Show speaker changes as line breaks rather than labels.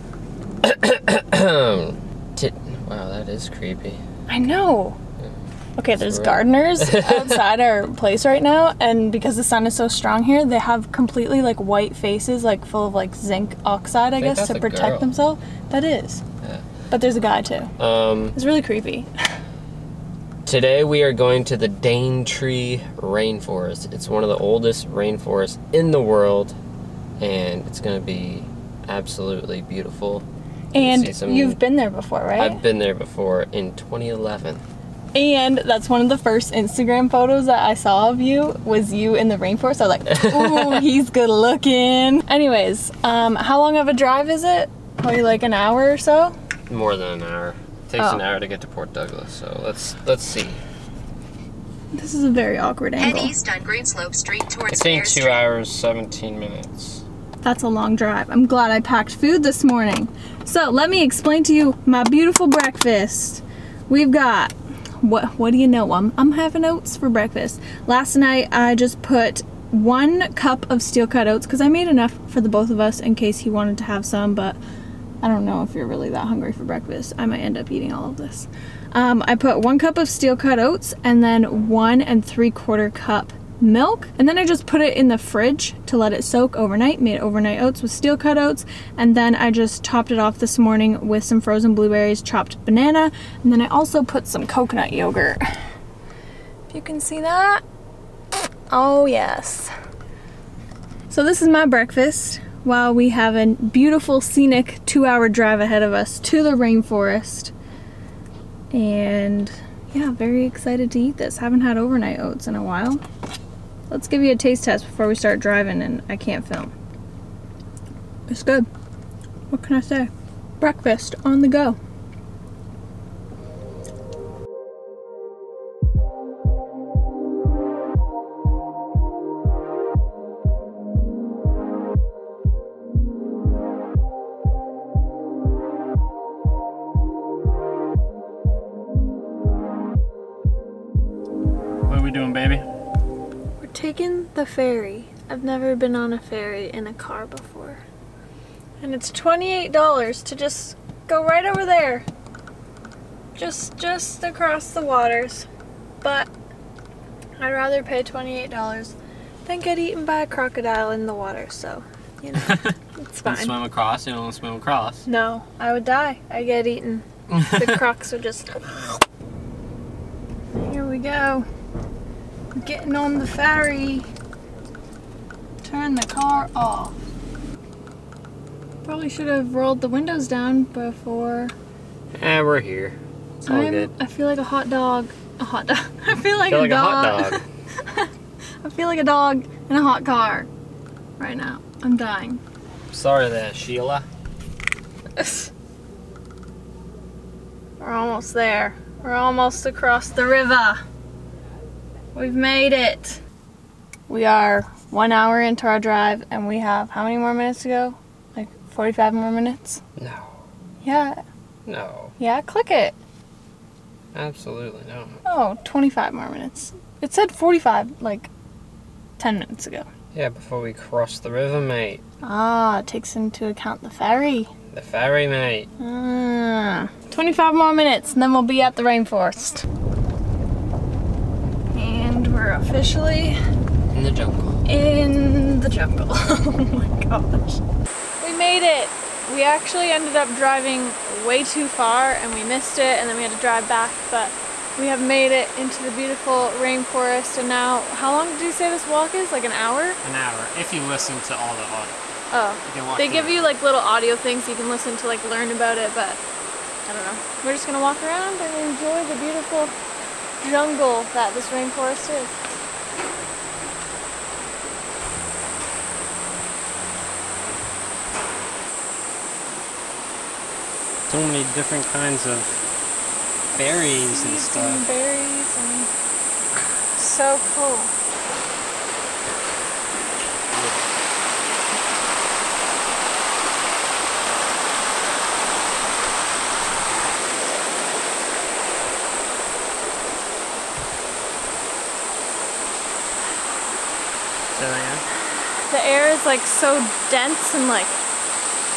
wow, that is creepy.
I know. Okay, there's gardeners outside our place right now, and because the sun is so strong here, they have completely like white faces, like full of like zinc oxide, I, I guess, to protect themselves. That is. Yeah. But there's a guy too. Um, it's really creepy.
today we are going to the Daintree Rainforest. It's one of the oldest rainforests in the world, and it's going to be absolutely beautiful.
And you've been there before, right?
I've been there before in 2011.
And that's one of the first Instagram photos that I saw of you was you in the rainforest. I was like, ooh, he's good looking. Anyways, um, how long of a drive is it? Probably like an hour or so?
More than an hour. It takes oh. an hour to get to Port Douglas, so let's let's see.
This is a very awkward angle.
Head east on Green Slope Street towards
I think two hours, 17 minutes.
That's a long drive. I'm glad I packed food this morning. So let me explain to you my beautiful breakfast. We've got what what do you know? I'm I'm having oats for breakfast. Last night I just put one cup of steel cut oats because I made enough for the both of us in case he wanted to have some, but I don't know if you're really that hungry for breakfast. I might end up eating all of this. Um, I put one cup of steel cut oats and then one and three quarter cup milk and then I just put it in the fridge to let it soak overnight made overnight oats with steel cut oats and then I just topped it off this morning with some frozen blueberries chopped banana and then I also put some coconut yogurt. If you can see that? Oh yes. So this is my breakfast while we have a beautiful scenic two hour drive ahead of us to the rainforest. And yeah very excited to eat this. Haven't had overnight oats in a while Let's give you a taste test before we start driving and I can't film. It's good. What can I say? Breakfast on the go. Ferry. I've never been on a ferry in a car before. And it's $28 to just go right over there. Just just across the waters. But I'd rather pay $28 than get eaten by a crocodile in the water, so you know, it's fine.
swim across, you don't swim across.
No, I would die. I get eaten. the crocs would just Here we go getting on the ferry. Turn the car off. Probably should have rolled the windows down before.
Yeah, we're here. It's all I'm, good.
I feel like a hot dog. A hot dog. I feel like, I feel a, like dog. a hot dog. I feel like a dog in a hot car right now. I'm dying.
Sorry there, Sheila.
We're almost there. We're almost across the river. We've made it. We are one hour into our drive and we have how many more minutes to go? Like 45 more minutes?
No.
Yeah.
No.
Yeah, click it.
Absolutely no.
Oh, 25 more minutes. It said 45 like 10 minutes ago.
Yeah, before we cross the river, mate.
Ah, it takes into account the ferry.
The ferry, mate.
Ah, 25 more minutes and then we'll be at the rainforest And we're officially
in the jungle.
In the jungle. oh my gosh. We made it. We actually ended up driving way too far and we missed it and then we had to drive back, but we have made it into the beautiful rainforest and now, how long did you say this walk is? Like an hour?
An hour, if you listen to all the audio.
Oh, they give you like little audio things you can listen to like learn about it, but I don't know. We're just gonna walk around and enjoy the beautiful jungle that this rainforest is.
so many different kinds of berries and stuff.
And berries and so cool. So, yeah. The air is like so dense and like